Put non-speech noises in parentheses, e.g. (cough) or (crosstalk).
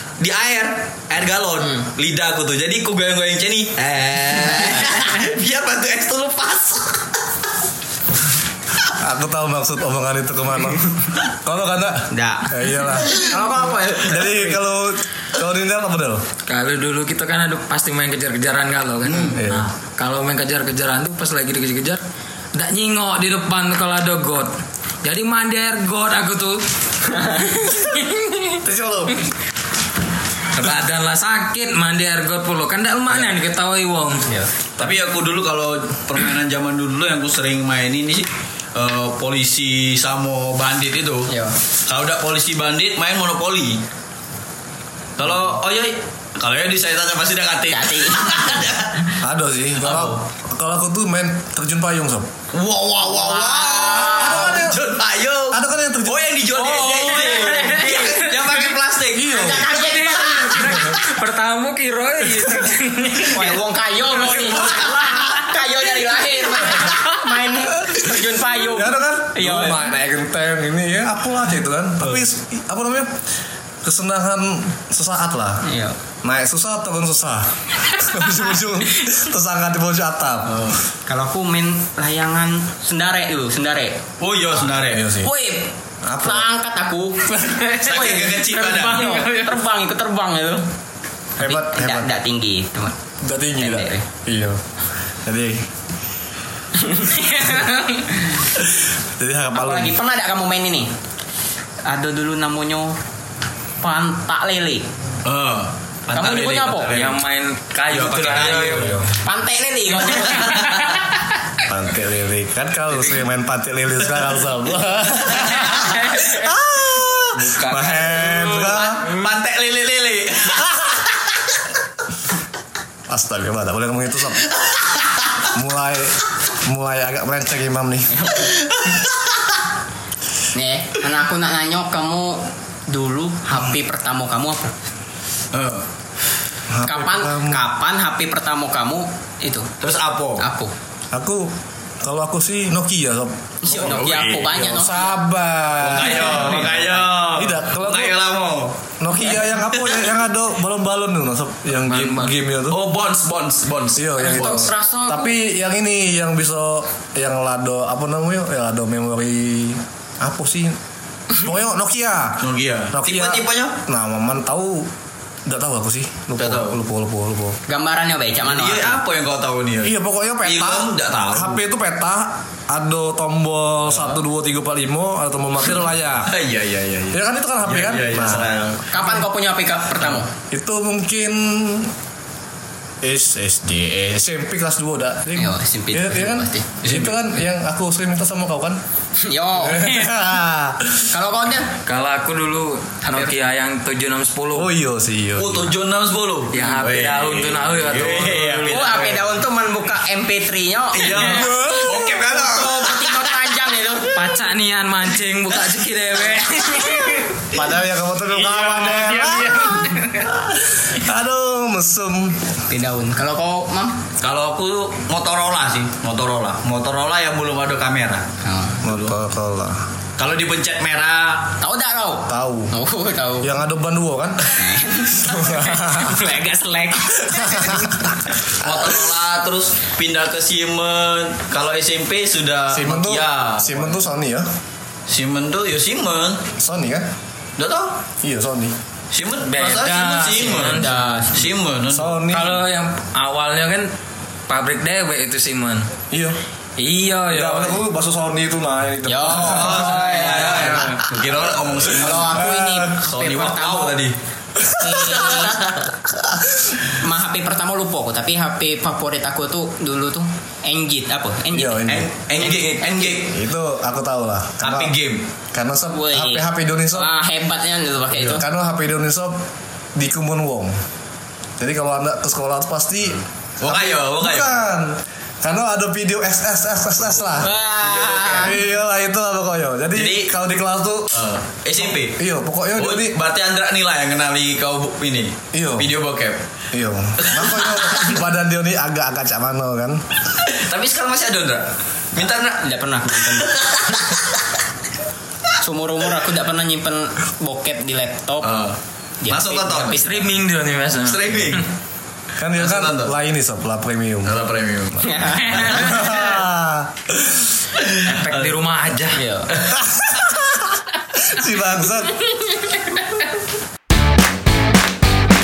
Di air, air galon. Lidah aku tuh. Jadi aku goyang-goyang ceni. (laughs) Eh. Biar batu es tuh lepas. Aku tahu maksud omongan itu kemana. Kalau kata, Nggak. ya iyalah. Apa apa ya? Jadi kalau kalau Dinda apa dong? Kalau dulu kita kan ada pasti main kejar-kejaran kalau kan. iya. Nah, kalau main kejar-kejaran tuh pas lagi dikejar-kejar, ndak nyingok di depan tuh kalau ada god. Jadi mandi air god aku tuh. (laughs) Badan lah sakit mandi air god puluh kan ndak lumayan diketahui wong. Tapi aku dulu kalau permainan zaman dulu yang aku sering mainin ini sih eh, polisi sama bandit itu. Iya. Kalau udah polisi bandit main monopoli. Kalau oh iya, kalau ya di saya tanya pasti udah kati. Kati. Ada sih. Kalau kalau aku tuh main terjun payung sob. Wow wow wow wow. Ada- John Payung. Ada kan yang iya, terjun. Oh yang di John Oh, ya, ya, ya, ya. Yang, yang pakai plastik. Iya. Pertama kira gitu. ya, Wong kayo Kayo dari lahir. Main terjun payung. Ya ada kan? Iya. Dulu main naik genteng ini ya apalah kayak itu kan. Tapi s- apa namanya? Kesenangan sesaat lah. Iya. Naik susah turun (laughs) susah. Ujung-ujung tersangka di pojok atap. Oh. Kalau aku main layangan sendare dulu, sendare. Oh iya sebenarnya. Iya sih. Woi, Apa? Terangkat aku. Woi, kekecil terbang, badan. yo. terbang, ikut terbang itu. Hebat, Tidak, hebat. tidak tinggi, teman. (laughs) Udah tinggi Pendek, dah. ya. Iya. Jadi jadi harap Apalagi alun. pernah tidak kamu main ini? Ada dulu namanya pantak lele. Ah, Eh, Kamu pantai nyebutnya apa? lele, pantai lele. Yang main kayu Iya, itu pakai lah. kayu. Pantai lele kamu. (laughs) Pantai lele kan kalau sering main pantai lele sekarang (laughs) Ah! sob. Bukan. kan? Mahendra. Pantai lele lele. Astaga, Mbak, tak boleh ngomong itu sob. Mulai mulai agak melenceng imam nih. Nih, anak aku nak nanya kamu dulu HP pertama kamu apa? Eh, HP Kapan pertama. kapan HP pertama kamu itu? Terus Oh, apa? Aku. Aku kalau aku sih Nokia sob. Si iya, Nokia aku banyak Yo, no. Sabar. Kayo, kayo. Iya, Tidak, kalau aku- kayo lah mau. Nokia yang apa ya? yang ada balon-balon tuh sob, yang game Balon-balon. game itu. Oh bonds bonds bonds. Iya, yang itu. Aku rasa aku- Tapi yang ini yang bisa yang lado apa namanya? Ya lado memori apa sih? Pokoknya Nokia. Nokia. Nokia. Tipe-tipenya? Nah, Maman tahu Gak tahu aku sih. Lupa, Nggak tahu. lupa, lupa, lupa. Gambarannya baik, cak mana? Iya apa yang kau tahu nih? ya? Iya pokoknya peta. Film nggak tahu. Iya. HP itu peta. Ada tombol satu dua tiga empat lima, ada tombol mati, ada (laughs) layar. Ah, Iya iya iya. iya. Ya kan itu kan HP Iya, kan. iya, iya, Nah, serang. Kapan kau punya HP ka- pertama? itu mungkin S- SD SMP kelas 2 udah. Iya, SMP. Ya, ya kan? Pasti. Itu kan yang aku sering minta sama (laughs) kau kan. Yo. Iya. Kalau kau Jan? Kalau aku dulu Nokia yang 7610. (laughs) oh iya sih iya. Oh tujuh enam sepuluh. Ya, HP daun tuh, nah, ya, tuh. Oh, HP daun tuh man buka MP3-nya. Iya. Oke kan? Oh, putih kau panjang itu. Pacak nian mancing buka ceki dewe. Padahal yang kamu tuh Iya, belum kawan deh. Ah. Aduh, mesum. Di daun. Kalau kau, Mam? Kalau aku Motorola sih, Motorola. Motorola yang belum ada kamera. Oh. Motorola. Kalau dipencet merah, Tahu tak kau? Tahu. Oh, tahu. Yang ada ban dua (laughs) kan? Iya. (laughs) Agak selek. Motorola terus pindah ke Siemens. Kalau SMP sudah Simon tuh, Nokia. Simon tuh Sony ya? Siemens tuh ya Siemens. Sony kan? Udah tau? Iya Sony. Siemens Beda, perasaan Siemens. Siemens. Siemens. Sony. Kalau yang awalnya kan pabrik dewe itu Simon. iya. Iya, Ya, ya. awalnya aku bakso Sony itu nah. Yo. Yo. Oh, iya, iya, iya. Kira orang ngomong Siemens. Kalau aku ini Sony HP pertama (laughs) Wakao tadi. Eh, Mah HP pertama lupa aku, tapi HP favorit aku tuh dulu tuh Engit apa? Engit. Iya, ini. Engage, engage. Itu aku tahu lah. HP Karena- game. Karena sob Woi. HP HP Indonesia. Iya. Iya. Wah, hebatnya dulu pakai itu. Karena HP Indonesia dikumun wong. Jadi kalau anda ke sekolah tuh pasti Wokayo, wokayo. Bukan. Karena ada video SSSSS lah. Iya lah itu lah pokoknya. Jadi, Jadi- kalau di kelas tuh Eh, SMP. Iya, pokoknya Oh, jadi berarti Andra nih lah yang kenali kau bu- ini. Iya. Video bokep. iya. Kenapa (laughs) yo badan dia ini agak-agak cak mano kan? Tapi sekarang masih ada Andra. Minta Andra. Tidak pernah aku nyimpen. Seumur umur aku tidak pernah nyimpen bokep di laptop. Eh, Di HP, Masuk tonton. di HP. streaming dia nih mas Streaming. Kan dia Langsung kan nonton. lain nih sob, lah premium. (laughs) Ada premium. efek di rumah aja (laughs) Iya. si bangsat.